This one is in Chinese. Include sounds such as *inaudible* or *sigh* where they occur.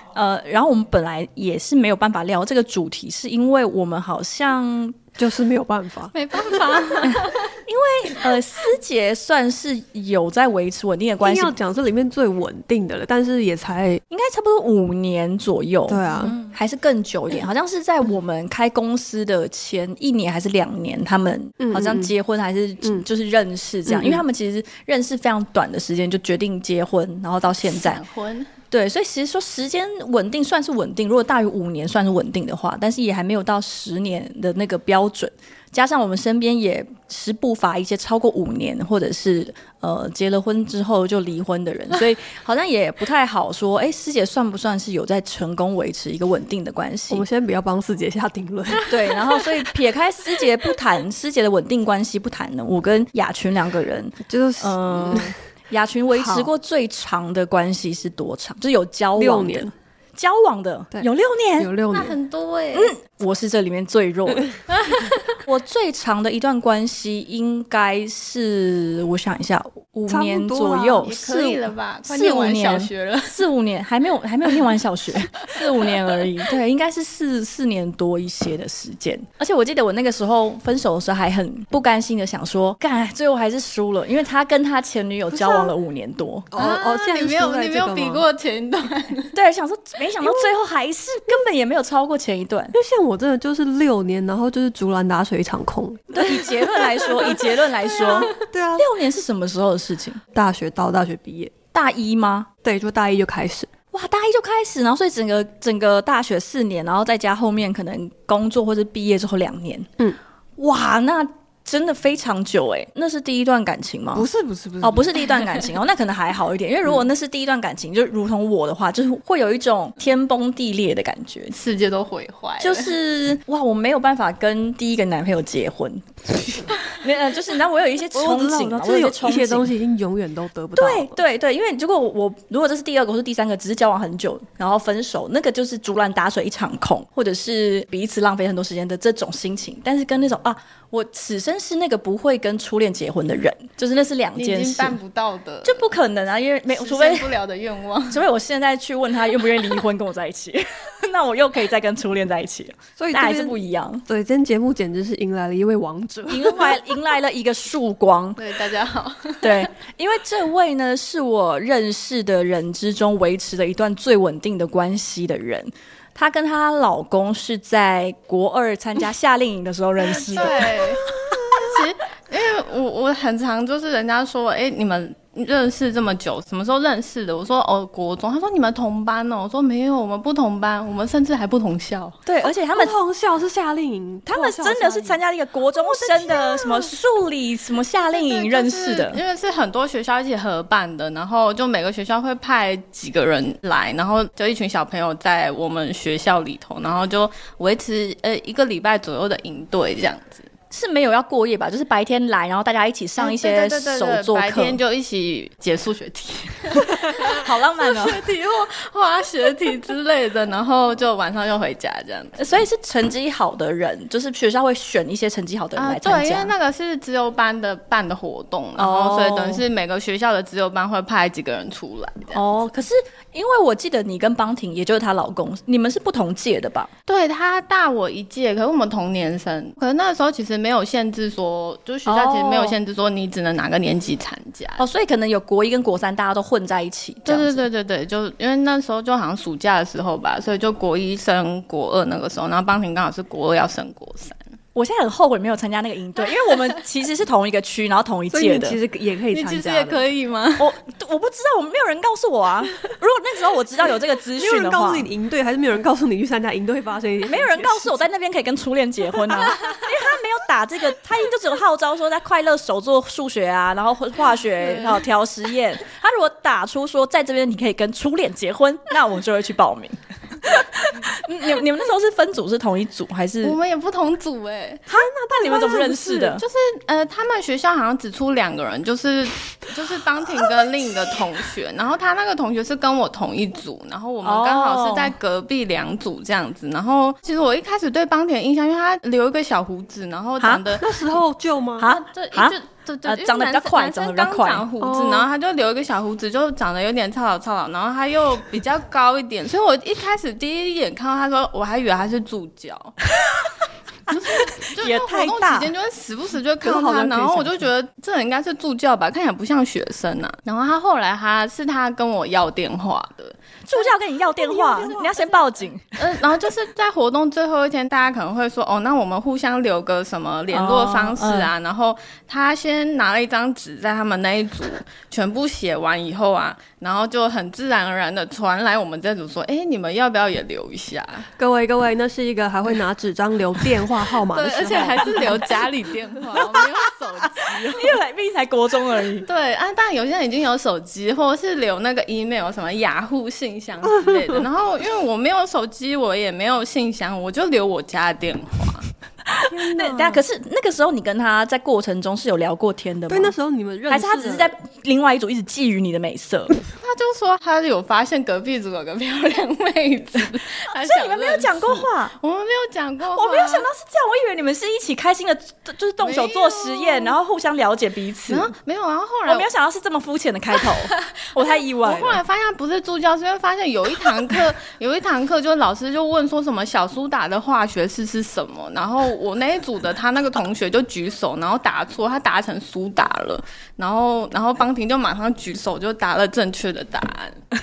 呃，然后我们本来也是没有办法聊这个主题，是因为我们好像就是没有办法，没办法，呃，师姐算是有在维持稳定的关关系要，讲是里面最稳定的了，但是也才应该差不多五年左右。对啊，嗯还是更久一点，好像是在我们开公司的前一年还是两年，他们嗯好像结婚还是嗯就是认识这样，嗯嗯因为他们其实认识非常短的时间就决定结婚，然后到现在，闪婚，对，所以其实说时间稳定算是稳定，如果大于五年算是稳定的话，但是也还没有到十年的那个标准，加上我们身边也时不乏一些超过五年或者是呃结了婚之后就离婚的 *laughs* 人，所以好像也不太好说，哎、师姐算不算是有在成功维持一个稳定的关系我们？先不要帮四姐下定论。对，然后所以撇开师姐不谈，师姐的稳定关系不谈呢，我跟雅群两个 *laughs* 人，就是嗯、雅群维持过最长的关系是多长？就是有交往的六年，交往的对有六年，有六那年，很多哎、我是这里面最弱 *laughs* 的。我最长的一段关系应该是，我想一下，五差不多年啦左右，也可四以了吧？快四念五完小年学了，四五年还没有还没有念完 *laughs* 小学，四五年而已。对，应该是四四年多一些的时间。而且我记得我那个时候分手的时候还很不甘心的想说，干，最后还是输了，因为他跟他前女友交往了五年多。哦啊哦，现在是你没有输在你没这个有比吗。过前一段， *laughs* 对，想说没想到最后还是根本也没有超过前一段。因为像我真的就是六年，然后就是竹篮打水一场空。 *laughs* 对，以结论来说，以结论来说，对啊，六年是什么时候的事情？ *laughs* 大学到大学毕业，大一吗？对，就大一就开始。哇，大一就开始，然后所以整个整个大学四年，然后再加后面可能工作或者毕业之后两年，嗯，哇，那真的非常久哎、那是第一段感情吗？是嗯不是不哦，不是第一段感情哦，那可能还好一点，因为如果那是第一段感情，就如同我的话，就是会有一种天崩地裂的感 *laughs* 觉， *laughs* 世界都毁坏了，就是哇，我没有办法跟第一个男朋友结婚， *laughs* 没有，就是你知道我有一些我憧知憬道我知道嘛，啊就是有我憧一些憬东西已经永远都得不到了。对对对，因为如果我如果这是第二个或是第三个，只是交往很久然后分手，那个就是竹篮打水一场空，或者是彼此浪费很多时间的这种心情。但是跟那种啊，我此生是那个不会跟初恋结婚的人，就是那是两你件已经事，办不到的，就不可能啊，因为没有，实除非。现不了的愿望除非我现在去问他愿不愿意 *laughs* 离婚跟我在一起，那我又可以再跟初恋在一起了，所以那还这是边不一样。 *laughs* 对，今天节目简直是迎来了一位王者。迎来迎来了一个曙光， *laughs* 对，大家好， *laughs* 对，因为这位呢是我认识的人之中维持了一段最稳定的关系的人。她跟她老公是在国二参加夏令营的时候认识的。对，其实因为我我很常就是人家说，哎、你们认识这么久，什么时候认识的？我说哦，国中。他说你们同班哦，我说没有，我们不同班，我们甚至还不同校。对，而且他们不同校是夏令营，他们真的是参加了一个国中生的什么数理什么夏令啊对营认识的就是。因为是很多学校一起合办的，然后就每个学校会派几个人来，然后就一群小朋友在我们学校里头，然后就维持呃一个礼拜左右的营队这样子，是没有要过夜吧？就是白天来，然后大家一起上一些嗯对对对对手对作白课，天就一起解数学题、好浪 *laughs* 漫哦。题或化学题之类的，然后就晚上又回家这样 *laughs* 子。所以是成绩好的人，就是学校会选一些成绩好的人啊、来参对，因加。为那个是自由班的办的活动，然后所以等于是每个学校的自由班会派几个人出来这样。哦，可是因为我记得你跟邦婷，也就是她老公，你们是不同届的吧？对他大我一届，可是我们同年生，可是那个时候其实没有限制说，就是学校其实没有限制说你只能哪个年级参加。呃哦，所以可能有国一跟国三，大家都混在一起这样对对子。对对对，就因为那时候就好像暑假的时候吧，所以就国一升国二那个时候，然后邦婷刚好是国二要升国三，我现在很后悔没有参加那个营队，因为我们其实是同一个区，然后同一 *laughs* 所以届你的其。实也可以你参其实加也的。可以吗？我我不知道，我没有人告诉我啊。如果那时候我知道有这个资没有讯人的告话诉，你营队，还是没有人告诉你去参加营队会发生一些？没有人告诉我在那边可以跟初恋结婚 *laughs* 啊，因为他没有打这个，他一定就只有号召说在快乐手做数学啊，然后化学，然后调实验。他如果打出说在这边你可以跟初恋结 *laughs* 婚，那我就会去报名。 *laughs* 你你们那时候是分组是同一组还是 *laughs* 我？们也不同组哎、那你们怎么认识的？就是呃，他们学校好像只出两个人，就是就是邦婷跟另一个同学，然后他那个同学是跟我同一组，然后我们哦刚好是在隔壁两组这样子。然后其实我一开始对邦婷的印象，因为他留一个小胡子，然后长得那时候就吗？啊这啊！就对对，啊因为长得比较男生快男长得生比较刚快长胡哦子，然后他就留一个小胡子，就长得有点操劳操劳，然后他又比较高一点，所以我一开始第一眼看到他说，我还以为他是助 *laughs* 教。就是就是也活太动大期间就会时不时就看可到是好像可他，以然后我就想觉得这人应该是助教吧，看起来不像学生啊。然后他后来他是他跟我要电话的，助教跟你要电话，你要先报警。呃，然后就是在活动最后一天，大家可能会说，哦，那我们互相留个什么联哦络方嗯式啊？然后他先拿了一张纸，在他们那一组 *laughs* 全部写完以后啊，然后就很自然而然的传来我们这组说，哎，你们要不要也留一下？各位各位，那是一个还会拿纸张留电话号码对的，时而候，且还是留家里电话，我没有手机。*laughs* *laughs* 因为毕竟才国中而已。对啊，当然有些人已经有手机，或者是留那个 email 什么雅虎信箱之 *laughs* 类的。然后因为我没有手机，我也没有信箱，我就留我家的电话。那但可是那个时候你跟他在过程中是有聊过天的吗？对，那时候你们认识，还是他只是在另外一组一直觊觎你的美色，所他就说他有发现隔壁组有个漂亮妹 *laughs* 子，所以你们没有讲过，话。我们没有讲过话，啊我没有想到是这样，我以为你们是一起开心的，就是动手做实验，然后互相了解彼此。然后没有，然后后来我没有想到是这么肤浅的开 *laughs* 头，我太意我外后了。来发现不是助教，是因为发现有一堂 *laughs* 课，有一堂课就是老师就问说什么小苏打的化学式是什么，然后我那一组的他那个同学就举手，然后答错，他答成苏打了，然后然后邦婷就马上举手就答了正确的答 *laughs* 案，